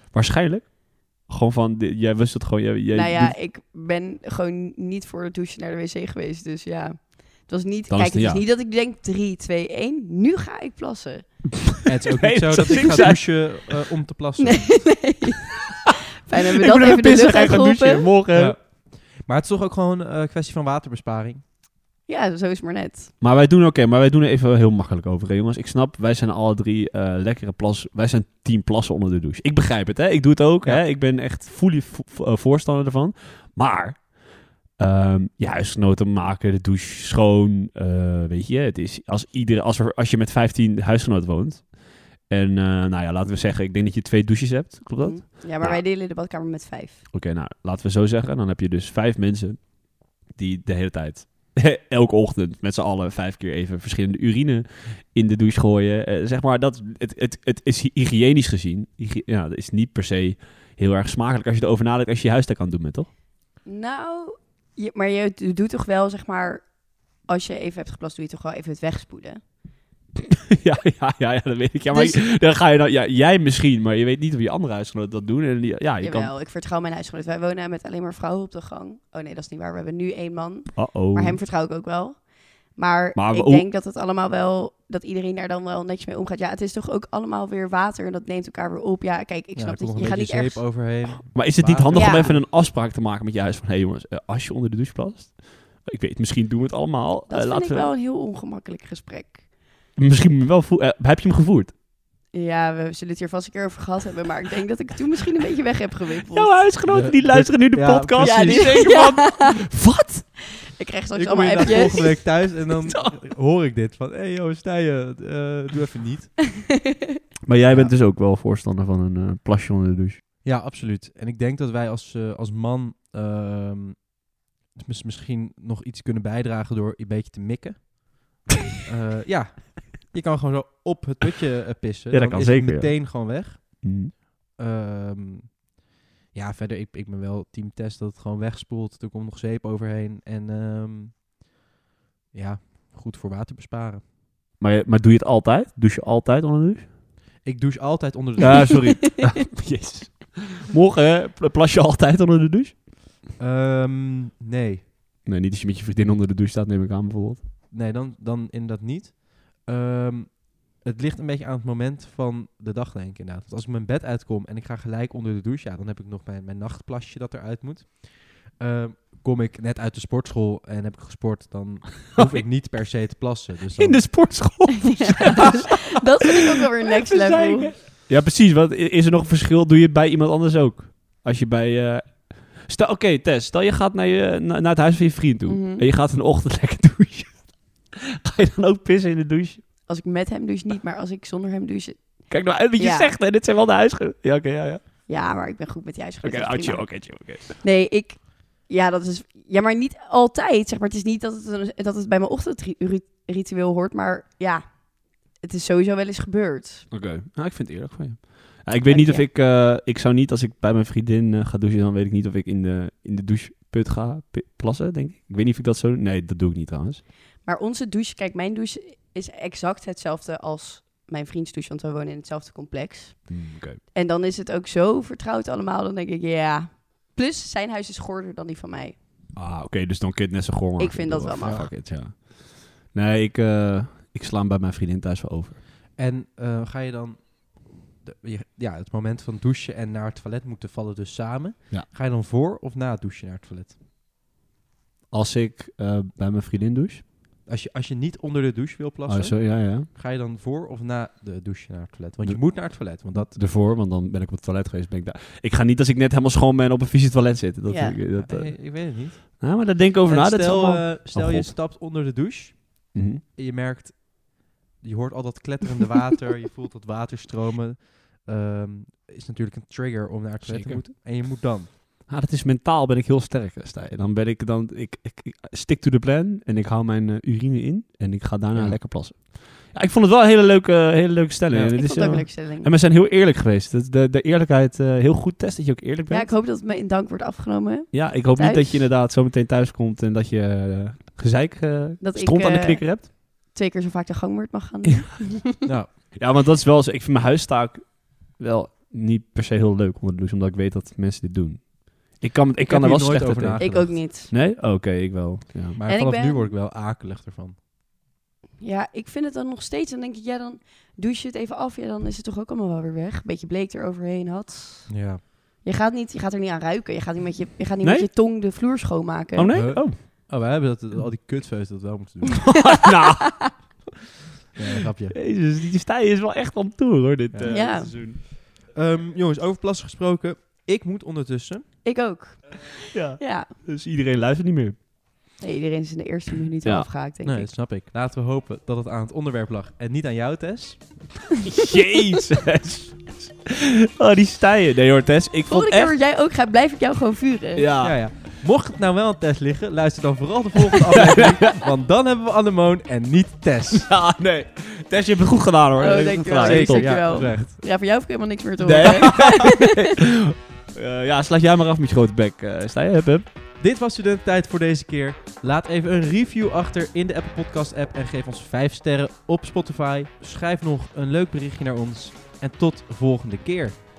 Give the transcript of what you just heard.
Waarschijnlijk. Gewoon van, di- jij wist het gewoon. Jij, jij, nou ja, ik ben gewoon niet voor de douche naar de wc geweest, dus ja. Het was niet, Dan is het kijk, het een is ja. niet dat ik denk 3, 2, 1, nu ga ik plassen. En het is ook Nee, niet zo dat dat ik zou ga zijn. douchen eh, om te plassen. Nee, nee. Fijn hebben we ik dat ben even even de pissig, lucht ga ik gaan douchen. uitgeroepen. Morgen. Ja. Maar het is toch ook gewoon eh, een kwestie van waterbesparing. Ja, zo is het maar net. Maar wij doen oké, maar wij doen er even heel makkelijk over, hè, jongens. Ik snap, wij zijn alle drie eh, lekkere plas. Wij zijn team plassen onder de douche. Ik begrijp het, hè. Ik doe het ook, Ja. hè. Ik ben echt fully vo- vo- eh, voorstander ervan. Maar, ehm ja, huisgenoten maken de douche schoon. eh, weet je, het is als, iedere, als, er, als je met 15 huisgenoten woont. En, eh, nou ja, laten we zeggen, ik denk dat je twee douches hebt. Klopt dat? Nou. Ja, maar Ja. wij delen de badkamer met vijf. Oké, nou, laten we zo zeggen. Dan heb je dus vijf mensen die de hele tijd, elke ochtend, met z'n allen vijf keer even verschillende urine in de douche gooien. Eh, zeg maar, dat, het, het, het is hy- hygiënisch gezien. hygi- ja, dat is niet per se heel erg smakelijk als je erover nadenkt als je je huiswerk aan het doen bent, toch? Nou, je- maar je d- doet toch wel, zeg maar, als je even hebt geplast, doe je toch wel even het wegspoelen. ja, ja, ja, ja, dat weet ik. Ja, maar Dus- je- dan ga je dan, ja, jij misschien, maar je weet niet of je andere huisgenoten dat doen. En die, ja, je Jawel, kan... ik vertrouw mijn huisgenoten. Wij wonen met alleen maar vrouwen op de gang. Oh nee, dat is niet waar. We hebben nu één man, Uh-oh. maar hem vertrouw ik ook wel. Maar, Maar ik hoe- denk dat het allemaal wel, dat iedereen daar dan wel netjes mee omgaat. Ja, het is toch ook allemaal weer water en dat neemt elkaar weer op. Ja, kijk, ik Ja, snap er komt dat nog je een gaat beetje niet zeep ergens... overheen. Maar is het niet Water. handig om Ja. even een afspraak te maken met je huis van... hé hey jongens, eh, als je onder de douche plast... Ik weet, misschien doen we het allemaal. Eh, Dat vind laten ik we- wel een heel ongemakkelijk gesprek. Misschien wel... voe- eh, heb je hem gevoerd? Ja, we zullen het hier vast een keer over gehad hebben, maar ik denk dat ik het toen misschien een beetje weg heb gewippeld. Jouw huisgenoten, die De- luisteren nu de ja, podcast. precies. en die denken van... Wat? Ik krijg straks Ik kom inderdaad allemaal appjes. volgende week thuis en dan hoor ik dit. Van, hé hey, joh, Stijnen, eh, doe even niet. Maar jij bent Ja. dus ook wel voorstander van een eh, plasje onder de douche. Ja, absoluut. En ik denk dat wij als, eh, als man ehm, mis- misschien nog iets kunnen bijdragen door een beetje te mikken. Eh, ja, je kan gewoon zo op het putje eh, pissen. Ja, Dan dat kan is het zeker, ja. meteen gewoon weg. Mm. Ehm, ja, verder, ik, ik ben wel team test dat het gewoon wegspoelt. Er komt nog zeep overheen. En ehm, ja, goed voor water besparen. Maar, je- maar doe je het altijd? Douche je altijd onder de douche? Ik douche altijd onder de Ja, douche. sorry. Jezus. Morgen eh, pl- plas je altijd onder de douche? Ehm, nee, Nee, niet als je met je vriendin onder de douche staat, neem ik aan bijvoorbeeld. nee dan, dan inderdaad niet. Ehm, het ligt een beetje aan het moment van de dag, denk ik inderdaad. Want als ik mijn bed uitkom en ik ga gelijk onder de douche, ja, dan heb ik nog mijn, mijn nachtplasje dat eruit moet. Ehm, kom ik net uit de sportschool en heb ik gesport, dan hoef ik niet per se te plassen. Dus dan, In de sportschool. Ja, dus dat vind ik ook wel weer next Even level. zeiken. Ja, precies. Want i- is er nog een verschil? Doe je het bij iemand anders ook? Als je bij... eh, stel, Oké, Tess. Stel je gaat naar, je, na- naar het huis van je vriend toe. Mhm. En je gaat een ochtend lekker douchen. Ga je dan ook pissen in de douche? Als ik met hem douche niet, maar als ik zonder hem douche... Kijk nou uit wat je Ja. zegt. Hè? Dit zijn wel de huisgenoten. Ja, oké, ja, ja. Ja, maar ik ben goed met die huisgenoten. Oké, dat is oh, chill, prima. oké, chill, oké. Nee, ik... Ja, dat is... Ja, maar niet altijd, zeg maar. Het is niet dat het, een- dat het bij mijn ochtendritueel hoort, maar ja... Het is sowieso wel eens gebeurd. Oké. Nou, ik vind het eerlijk van je. Ja, ik weet Dank niet je. of ik... eh, ik zou niet, als ik bij mijn vriendin eh, ga douchen... dan weet ik niet of ik in de, in de doucheput ga pi- plassen, denk ik. Ik weet niet of ik dat zo... Nee, dat doe ik niet trouwens. Maar onze douche, kijk, mijn douche is exact hetzelfde als mijn vriends douche, want we wonen in hetzelfde complex. En dan is het ook zo vertrouwd allemaal, dan denk ik, ja. Plus, zijn huis is gorder dan die van mij. Ah, oké, dus dan kun je het net zo gewoon Ik vind dat wel maar mag. Fuck it, ja. Nee, ik, eh, ik sla hem bij mijn vriendin thuis wel over. En eh, ga je dan de- je- ja, het moment van douchen en naar het toilet moeten vallen dus samen. Ja. Ga je dan voor of na het douchen naar het toilet? Als ik eh, bij mijn vriendin douche. Als je, als je niet onder de douche wil plassen, Oh, zo, ja, ja. ga je dan voor of na de douche naar het toilet? Want je De- moet naar het toilet, want dat... Ervoor, want dan ben ik op het toilet geweest. Ben ik, daar. ik ga niet als ik net helemaal schoon ben op een vieze toilet zitten. Dat, Ja. ik, dat, eh, Nee, ik weet het niet. nou, maar daar denk ik over En na. dat is stel allemaal- eh, stel Oh, je God. stapt onder de douche Mhm. en je merkt... Je hoort al dat kletterende water, je voelt dat water stromen. Ehm, is natuurlijk een trigger om naar het toilet Zeker. te moeten. En je moet dan. Ah, dat is mentaal ben ik heel sterk, eh, Stijn. Dan ben ik dan ik, ik, ik stick to the plan en ik hou mijn eh, urine in en ik ga daarna Ja. lekker plassen. Ja, ik vond het wel een hele leuke, eh, hele leuke stelling. Ja. En Ik dit Ik is, vond het ook eh, een leuke stelling. En we zijn heel eerlijk geweest. Dat De, de eerlijkheid eh, heel goed test dat je ook eerlijk bent. Ja, ik hoop dat het me in dank wordt afgenomen. Ja, ik hoop Thuis? niet dat je inderdaad zo meteen thuis komt en dat je eh, gezeik eh Dat ik, stront aan de eh, knikker hebt. Twee keer zo vaak de gangwoord mag gaan doen. Nou, Ja, want dat is wel zo. Ik vind mijn huistaak wel niet per se heel leuk onder de douche, omdat ik weet dat mensen dit doen. Ik kan, ik kan heb er wel hier nooit slecht over tegen. nagedacht. ik ook niet. Nee? Oké, ik wel. Ja. maar En ik vanaf nu ben- word ik wel akelig ervan. Ja, ik vind het dan nog steeds. Dan denk ik, ja, dan douche je het even af. Ja, dan is het toch ook allemaal wel weer weg. Beetje bleek eroverheen had. Ja. Je gaat, niet, je gaat er niet aan ruiken. Je gaat niet met je, je, gaat niet Nee? met je tong de vloer schoonmaken. Oh nee? Eh, Oh. Oh, wij hebben dat, al die kutveuzen dat wel moeten doen. nou, ja, grapje. jezus, die stijl is wel echt om toer hoor, dit Ja. eh, Ja. seizoen. Ehm, jongens, over plassen gesproken. Ik moet ondertussen. Ik ook. Ja. Ja. Dus iedereen luistert niet meer. Nee, iedereen is in de eerste minuut Ja. al afgehaakt, denk Nee, ik. dat snap ik. Laten we hopen dat het aan het onderwerp lag en niet aan jou, Tess. Jezus. Oh, die stijl. Nee hoor, Tess, ik vond Volgende keer echt... word jij ook gaat, blijf ik jou gewoon vuren. Ja, ja. Mocht het nou wel aan Tess liggen, luister dan vooral de volgende aflevering. Want dan hebben we Anemoon en niet Tess. Ja, nee. Tess, je hebt het goed gedaan hoor. Oh, Je hebt het dankjewel. goed gedaan. Zeker, Top. dankjewel. oprecht. Ja, voor jou hoef ik helemaal niks meer te Nee. horen. Eh, ja, slaat jij maar af met je grote bek, eh Stijn. Hup, hup. Dit was Studententijd voor deze keer. Laat even een review achter in de Apple Podcast app en geef ons 5 sterren op Spotify. Schrijf nog een leuk berichtje naar ons. En tot volgende keer.